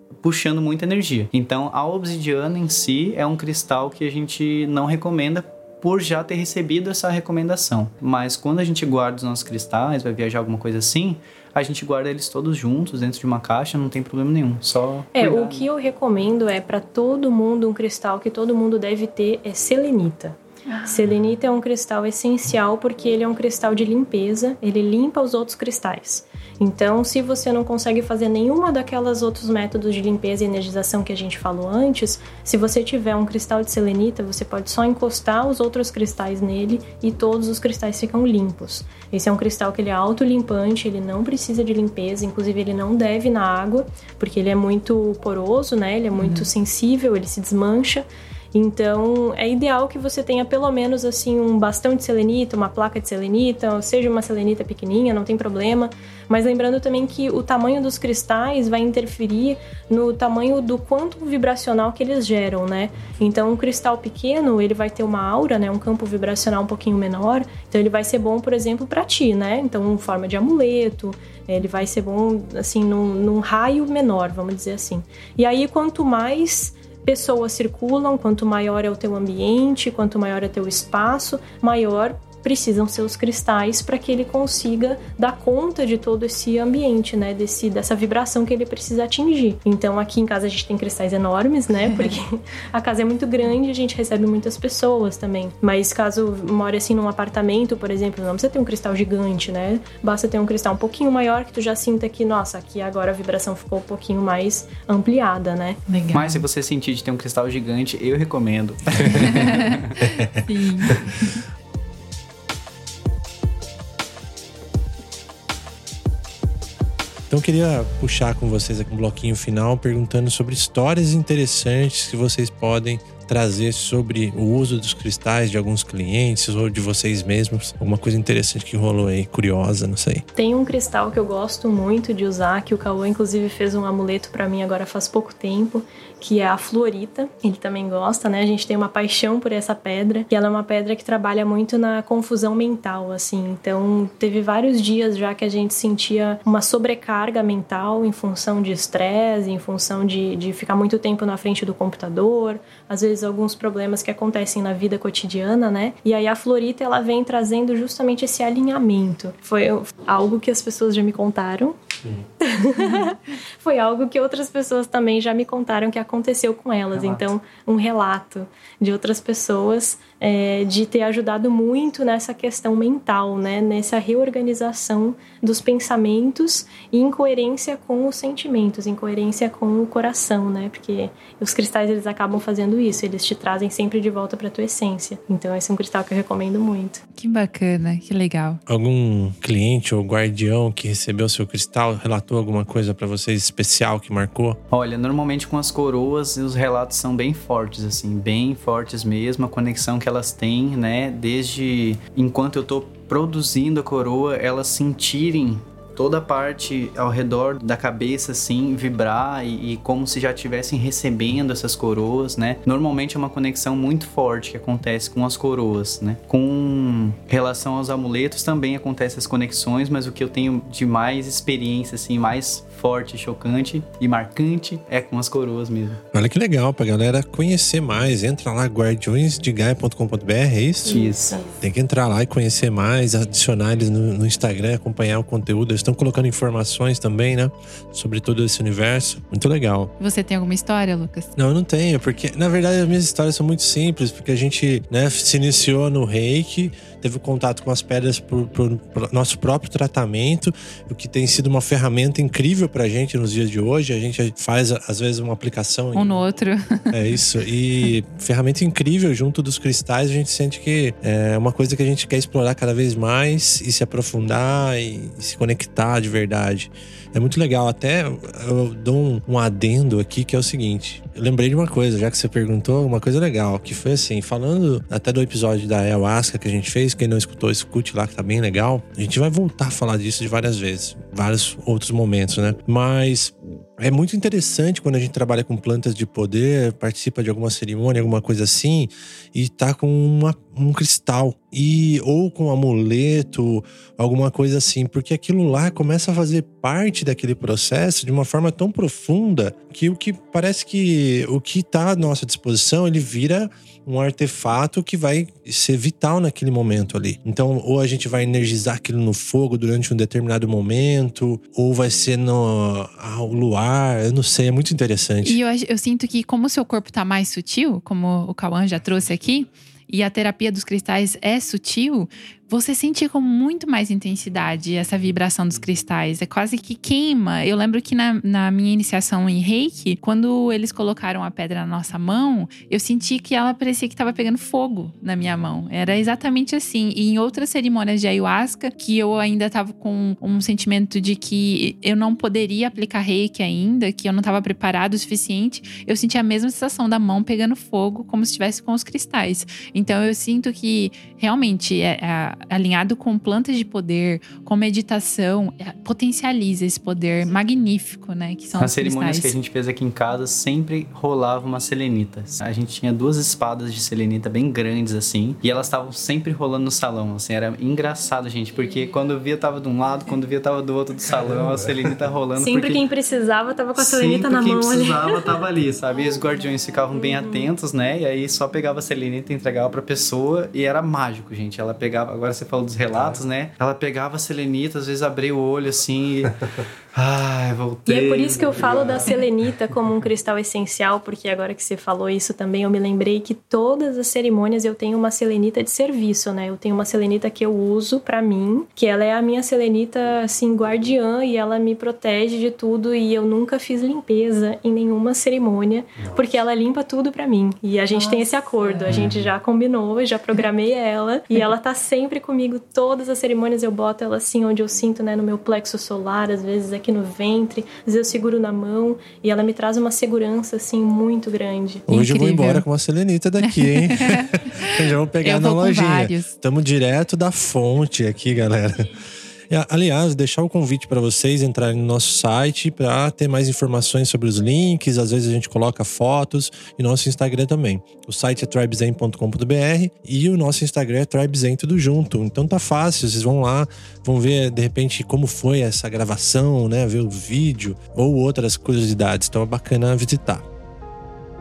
puxando muita energia. Então a obsidiana em si é um cristal que a gente não recomenda por já ter recebido essa recomendação. Mas quando a gente guarda os nossos cristais, vai viajar alguma coisa assim, a gente guarda eles todos juntos dentro de uma caixa, não tem problema nenhum. Só É, cuidar. o que eu recomendo é para todo mundo um cristal que todo mundo deve ter é selenita. Selenita é um cristal essencial porque ele é um cristal de limpeza, ele limpa os outros cristais. Então, se você não consegue fazer nenhuma daquelas outros métodos de limpeza e energização que a gente falou antes, se você tiver um cristal de selenita, você pode só encostar os outros cristais nele e todos os cristais ficam limpos. Esse é um cristal que ele é autolimpante, ele não precisa de limpeza, inclusive ele não deve na água, porque ele é muito poroso, né? Ele é muito sensível, ele se desmancha. Então, é ideal que você tenha pelo menos assim um bastão de selenita, uma placa de selenita, ou seja uma selenita pequenininha, não tem problema. Mas lembrando também que o tamanho dos cristais vai interferir no tamanho do quanto vibracional que eles geram, né? Então, um cristal pequeno, ele vai ter uma aura, né, um campo vibracional um pouquinho menor, então ele vai ser bom, por exemplo, para ti, né? Então, em forma de amuleto, ele vai ser bom assim num, num raio menor, vamos dizer assim. E aí, quanto mais pessoas circulam, quanto maior é o teu ambiente, quanto maior é o teu espaço, maior precisam ser os cristais para que ele consiga dar conta de todo esse ambiente, né? Desse, dessa vibração que ele precisa atingir. Então aqui em casa a gente tem cristais enormes, né? Porque a casa é muito grande, a gente recebe muitas pessoas também. Mas caso more assim num apartamento, por exemplo, não precisa ter um cristal gigante, né? Basta ter um cristal um pouquinho maior que tu já sinta que, nossa, aqui agora a vibração ficou um pouquinho mais ampliada, né? Legal. Mas se você sentir de ter um cristal gigante, eu recomendo. Sim. Então queria puxar com vocês aqui um bloquinho final perguntando sobre histórias interessantes que vocês podem trazer sobre o uso dos cristais de alguns clientes ou de vocês mesmos? Alguma coisa interessante que rolou aí, curiosa, não sei. Tem um cristal que eu gosto muito de usar, que o Cauã inclusive fez um amuleto para mim agora faz pouco tempo, que é a fluorita. Ele também gosta, né? A gente tem uma paixão por essa pedra, e ela é uma pedra que trabalha muito na confusão mental, assim. Então, teve vários dias já que a gente sentia uma sobrecarga mental em função de estresse, em função de, de ficar muito tempo na frente do computador, às vezes alguns problemas que acontecem na vida cotidiana, né? E aí a Florita ela vem trazendo justamente esse alinhamento. Foi algo que as pessoas já me contaram. Foi algo que outras pessoas também já me contaram que aconteceu com elas. Relato. Então, um relato de outras pessoas é, de ter ajudado muito nessa questão mental, né? Nessa reorganização dos pensamentos e em coerência com os sentimentos, em coerência com o coração, né? Porque os cristais eles acabam fazendo isso, eles te trazem sempre de volta para tua essência. Então esse é um cristal que eu recomendo muito. Que bacana, que legal. Algum cliente ou guardião que recebeu seu cristal relatou alguma coisa para vocês especial que marcou? Olha, normalmente com as coroas os relatos são bem fortes assim, bem fortes mesmo, a conexão que elas têm, né, desde enquanto eu tô produzindo a coroa, elas sentirem toda a parte ao redor da cabeça assim vibrar e, e como se já estivessem recebendo essas coroas, né? Normalmente é uma conexão muito forte que acontece com as coroas, né? Com relação aos amuletos também acontecem as conexões, mas o que eu tenho de mais experiência assim, mais forte, chocante e marcante é com as coroas mesmo. Olha que legal pra galera conhecer mais. Entra lá guardiõesdegaia.com.br, é isso? Isso. Tem que entrar lá e conhecer mais, adicionar eles no, no Instagram, acompanhar o conteúdo. Estão colocando informações também, né? Sobre todo esse universo. Muito legal. Você tem alguma história, Lucas? Não, eu não tenho, porque na verdade as minhas histórias são muito simples, porque a gente né, se iniciou no reiki, teve contato com as pedras por, por, por nosso próprio tratamento, o que tem sido uma ferramenta incrível pra gente nos dias de hoje. A gente faz, às vezes, uma aplicação. Um no outro. É isso. E ferramenta incrível junto dos cristais, a gente sente que é uma coisa que a gente quer explorar cada vez mais e se aprofundar e se conectar de verdade. É muito legal. Até eu dou um, adendo aqui que é o seguinte: eu lembrei de uma coisa, já que você perguntou, uma coisa legal, que foi assim, falando até do episódio da ayahuasca que a gente fez, quem não escutou, escute lá, que tá bem legal. A gente vai voltar a falar disso de várias vezes, vários outros momentos, né? Mas é muito interessante quando a gente trabalha com plantas de poder, participa de alguma cerimônia, alguma coisa assim, e tá com uma, um cristal. E ou com um amuleto, alguma coisa assim, porque aquilo lá começa a fazer parte daquele processo de uma forma tão profunda que o que parece que o que está à nossa disposição, ele vira um artefato que vai ser vital naquele momento ali. Então, ou a gente vai energizar aquilo no fogo durante um determinado momento, ou vai ser no ao luar, eu não sei, é muito interessante. E eu, eu sinto que como o seu corpo está mais sutil, como o Cauã já trouxe aqui, e a terapia dos cristais é sutil, você sente com muito mais intensidade essa vibração dos cristais. É quase que queima. Eu lembro que na, na minha iniciação em reiki, quando eles colocaram a pedra na nossa mão, eu senti que ela parecia que estava pegando fogo na minha mão. Era exatamente assim. E em outras cerimônias de ayahuasca, que eu ainda estava com um sentimento de que eu não poderia aplicar reiki ainda, que eu não estava preparado o suficiente, eu senti a mesma sensação da mão pegando fogo, como se estivesse com os cristais. Então eu sinto que realmente é, é alinhado com plantas de poder, com meditação, é, potencializa esse poder magnífico, né? Que são Nas cerimônias cristais. que a gente fez aqui em casa, sempre rolava uma selenita. A gente tinha duas espadas de selenita bem grandes, assim, e elas estavam sempre rolando no salão, assim, era engraçado, gente, porque quando eu via tava de um lado, quando eu via tava do outro do salão, a selenita rolando. Sempre quem precisava tava com a selenita Sempre na quem mão ali. precisava tava ali, sabe? E os guardiões ficavam bem atentos, né? E aí só pegava a selenita, entregava pra pessoa e era mágico, gente. Ela pegava, agora você falou dos relatos, né? Ela pegava a selenita, às vezes abria o olho assim e... Ai, E voltei. é por isso que eu falo da selenita como um cristal essencial, porque agora que você falou isso também, eu me lembrei que todas as cerimônias eu tenho uma selenita de serviço, né? Eu tenho uma selenita que eu uso pra mim, que ela é a minha selenita assim guardiã e ela me protege de tudo e eu nunca fiz limpeza em nenhuma cerimônia, porque ela limpa tudo pra mim. E a gente tem esse acordo, a gente já combinou, já programei ela e ela tá sempre comigo todas as cerimônias eu boto ela assim onde eu sinto, né, no meu plexo solar, às vezes aqui no ventre, às vezes eu seguro na mão e ela me traz uma segurança assim muito grande. Hoje eu vou Incrível. embora com uma selenita daqui, hein? Já vou pegar Eu na vou lojinha. Tamo direto da fonte aqui, galera. Aliás, deixar o convite para vocês entrarem no nosso site para ter mais informações sobre os links. Às vezes a gente coloca fotos e nosso Instagram também. O site é tribezen.com.br e o nosso Instagram é tribezen tudo junto. Então tá fácil, vocês vão lá, vão ver de repente como foi essa gravação, né? Ver o vídeo ou outras curiosidades. Então é bacana visitar.